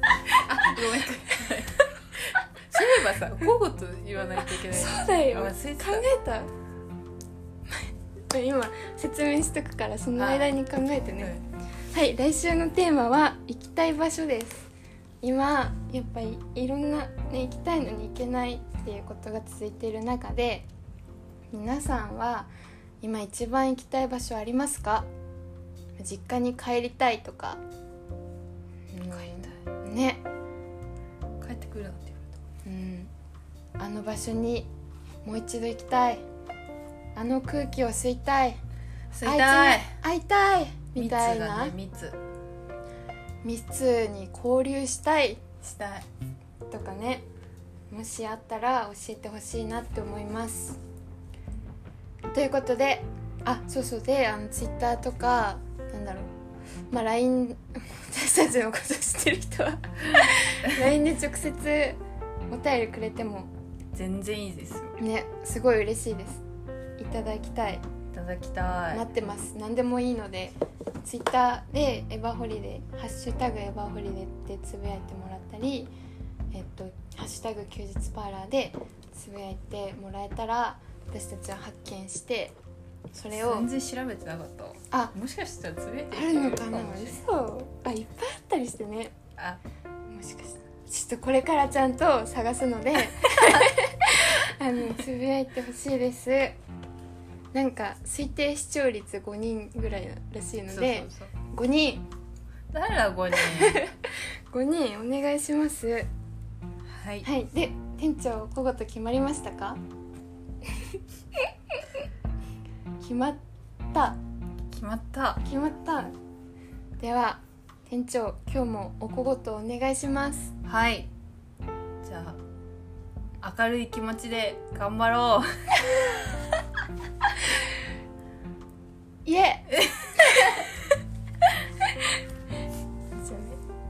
ごめん。 そういえばさ、午後と言わないといけない。そうだよあ考忘れえてたた 今説明しとくからその間に考えてねはい来週のテーマは「行きたい場所」です今やっぱりいろんな、ね、行きたいのに行けないっていうことが続いている中で皆さんは今一番行きたい場所ありますか実家に帰りたいとか帰りたいねうん帰ってくるなんて言わうん、あの場所にもう一度行きたいあの空気を吸いたいれた。吸いたい。あいつに会いたいみ密たいがな、ね、密。密に交流したいしたい。とかねもしあったら教えてほしいなって思いますということであそうそうであのツイッターとかなんだろうまあ LINE 私たちのこと知ってる人は LINE で直接お便りくれても全然いいですよ。ねすごい嬉しいですいただきたい、いただきた待い。ってます何でもいいのでツイッターでエバホリデーハッシュタグエバホリデーってつぶやいてもらったりえっとハッシュタグ休日パーラーでつぶやいてもらえたら私たちは発見してそれを全然調べてなかったわ。あもしかしたらつぶやいてあるのかなもしれない嘘あいっぱいあったりしてねあ、もしかしたらちょっとこれからちゃんと探 すのであのつぶやいてほしいですなんか推定視聴率5人ぐらいらしいのでそうそう5人誰だ5人 5人お願いしますはいはいで店長小言決まりました か決まった決まった決まったでは店長今日もお小言お願いしますはいじゃあ明るい気持ちで頑張ろういえ